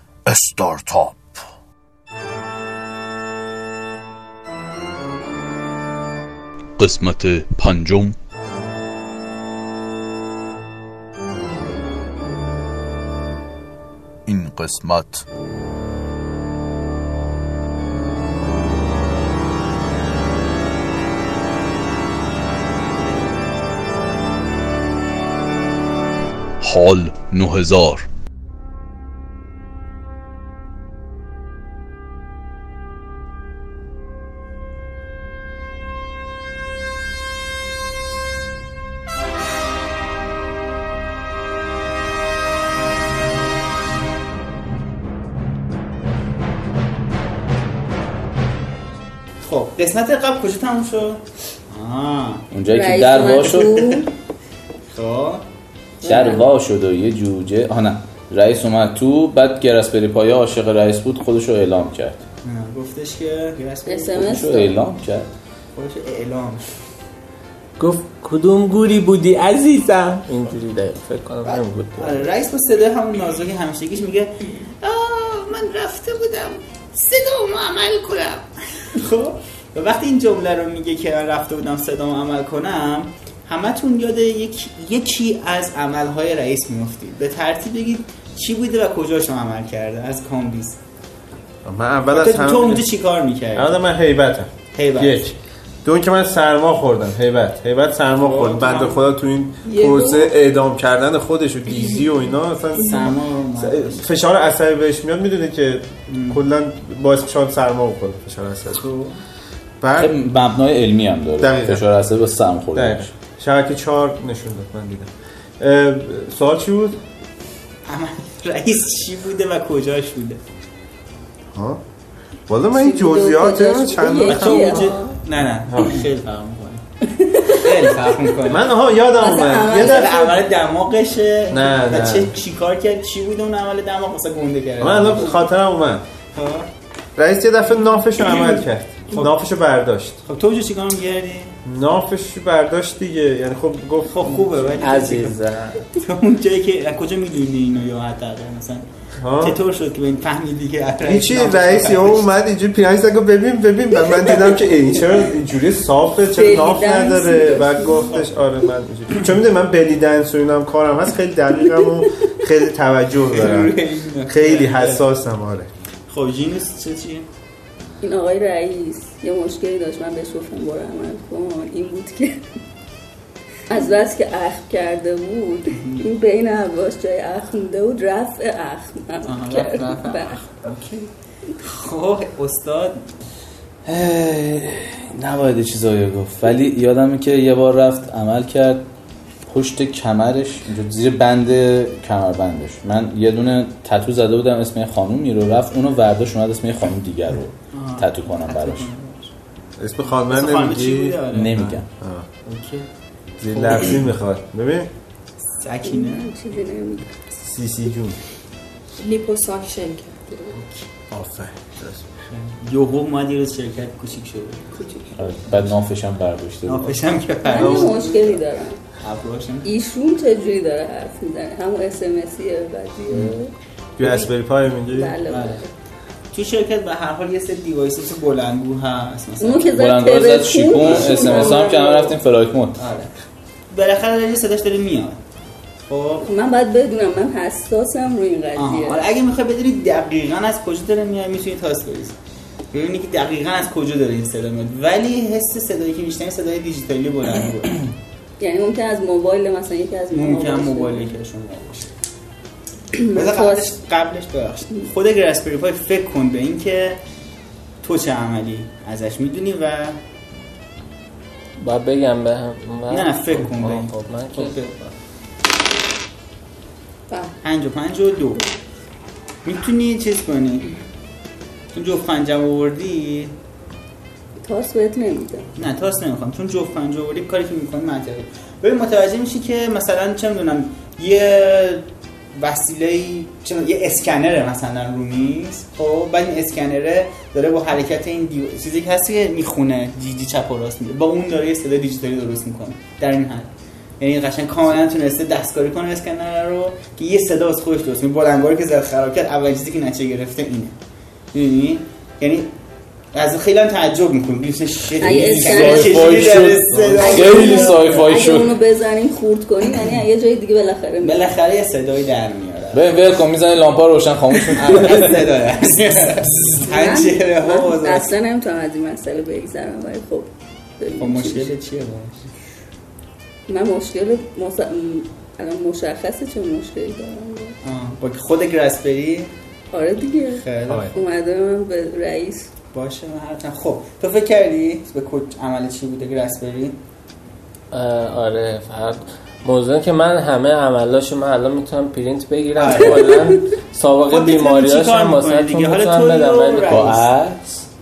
استارتاپ قسمت پنجم این قسمت حال 9000 خب قسمت قبل کجا تموم شد؟ آه اونجایی که رئیس در اومد وا شد تو. خب در وا شد و یه جوجه آه نه رئیس اومد تو بعد گرسپری پایه عاشق رئیس بود خودش رو اعلام کرد نه، گفتش که گرس بود. SMS. خودش رو اعلام کرد خودش اعلام گفت کدوم گوری بودی عزیزم اینجوری دقیق فکر کنم همین بود آره رئیس با صدای همون نازک همیشگیش میگه آه من رفته بودم صدامو عمل کنم خب و وقتی این جمله رو میگه که من رفته بودم صدامو عمل کنم همتون یاد یک یکی از عملهای رئیس میفتید به ترتیب بگید چی بوده و کجاش رو عمل کرده از کامبیز من اول از تو همه اونجا چی کار میکردی؟ اول من حیبتم حیبت. یک دو اینکه من سرما خوردم حیبت حیبت سرما خوردم بنده خدا تو این یه پروسه دو. اعدام کردن خودش و دیزی و اینا اصلا سرما رو اومد. س- فشار عصبی بهش میاد میدونه که کلا باعث میشه سرما بخوره فشار عصبی بعد خیلی خب، مبنای علمی هم داره دقیقاً. فشار عصبی با سم دقیقاً. خورده شبکه چهار نشون داد من دیدم اه، سوال چی بود؟ عمل رئیس چی بوده و کجاش بوده ها والا من این جزئیات رو چند یکی بچه وقته- اونجا نه نه خیلی فرق میکنه خیلی فرق میکنه من ها یادم مثلا اومد اول- یه مثلا دفعه عمل دماغشه نه، و نه. چه چی کار کرد چی بوده اون عمل دماغ مثلا گنده کرد من الان خاطرم اومد خب. رئیس یه دفعه نافش رو عمل کرد نافش رو برداشت خب تو اونجا چیکار می‌کردی نافش رو برداشت دیگه یعنی خب گفت خب خوبه ولی عزیزم تو اون جایی که از کجا میدونی اینو یا حداقل مثلا ها؟ چطور شد که به این فهمیدی که هیچی نامش رئیس رو یهو اومد اینجوری پیرنش گفت ببین ببین بعد من دیدم که ای چرا اینجوری صافه چرا ناف بلیدنس نداره و گفتش آره من اینجوری چون میدونی من بلی دنس و اینم کارم هست خیلی دقیقم و خیلی توجه دارم روی این- خیلی حساسم آره خب جینوس چه چیه این آقای رئیس یه مشکلی داشت من بهش گفتم برو عمل کن این بود که از بس که اخم کرده بود این بین عباس جای اخمونده بود رفع اخم آها، عمل رفع- کرد. رفع بله. خب استاد نباید یه چیزایی رو گفت ولی یادمه که یه بار رفت عمل کرد پشت کمرش اینجا زیر بند کمربندش من یه دونه تتو زده بودم اسم یه خانومی رو رفت اونو ورداش اومد اسم یه خانوم دیگر رو تتو کنم براش اسم خانم اصلا خب، خانم چی نمیگی بوده آره؟ نمیگم اوکی. زیر لفظی میخواد ببین سکینه من چیزی نمی‌گم. سی سی جون لیپوساکشن کرد آفرین درست. یوهو اومد یه روز شرکت کوچیک شده آره. بعد نافشم برداشته بود. نافشم که من پرام یه مشکلی دارم ابروهاشم ایشون چجوری داره حرف میزنه همون اسمسیه بدیه توی اسبری پای میگی بله بله. بله تو شرکت به هر حال یه سری دیوایس مثل بلندگو هست مثلا اونو که زد بلندگاه زد ترکون، شیکون ایشون اس ام اس هم که همه رفتیم فلایت مود آره بالاخره داره یه صداش داره میاد خب من باید بدونم من حساسم روی این آها آره. حالا قضیه اگه میخوای بدونی دقیقا از کجا داره میاد میتونی تاس بریز ببینی که دقیقا از کجا داره این صدا میاد ولی حس صدایی که میشنوی صدای دیجیتالی بلندگو یعنی ممکن از موبایل مثلا یکی از ما ممکن باشه. موبایل که شما باشه بذار قبلش قبلش ببخشید خود گرسپری پای فکر کن به اینکه تو چه عملی ازش میدونی و باید بگم به هم من- نه فکر کن به آه، این خب من خب، که فکر کن. به. پنج و پنج و دو میتونی چیز کنی چون جفت پنجم آوردی تاس بهت نمیدم نه تاس نمیخوام چون جفت پنج آوردی کاری که میکنی منطقی ببین متوجه میشی که مثلا چه میدونم یه وسیله چه می‌دونم، یه اسکنره مثلا رو میز خب بعد این اسکنره داره با حرکت این دیو... چیزی که هستی که میخونه جی جی چپ و راست میده با اون داره یه صدای دیجیتالی درست میکنه در این حد یعنی قشنگ کاملا تونسته دستکاری کنه اسکنر رو که یه صدا از خودش درست کنه بلنگاری که زد خراب کرد اولین چیزی که نتیجه گرفته اینه میدونی یعنی از خیلی هم تعجب میکنم گیفت شیت اگه این اسکنر چجوری سایفای داره شد. صدا خیلی سایفای اگه شد اونو بزنیم خورد کنیم یعنی یه جای دیگه بالاخره می‌ره. بالاخره یه صدایی در میاره ببین ول کن میزنی لامپا رو روشن خاموش می‌کنی. اول صدا در میاره. پنجره ها من باز اصلا نمیتونم از این مسئله بگذرم ولی خب ببینیم خب چی میشه. مشکل چیه باش من مشکل مس... م- الان مشخصه چه مشکلی دارم آه، با خود گرسپری آره دیگه خیلی اومده من به رئیس باشه من حتما خب تو فکر کردی به کد عمل چی بوده گرسپری اه، آره فرق موضوع که من همه عملاشو من الان میتونم پرینت بگیرم آره. کلا سابقه خودت هم بیماریاش چیکار هم واسه می‌کنی دیگه؟ حالا میتونم تو بدم رو ولی رئیس. خب، با عکس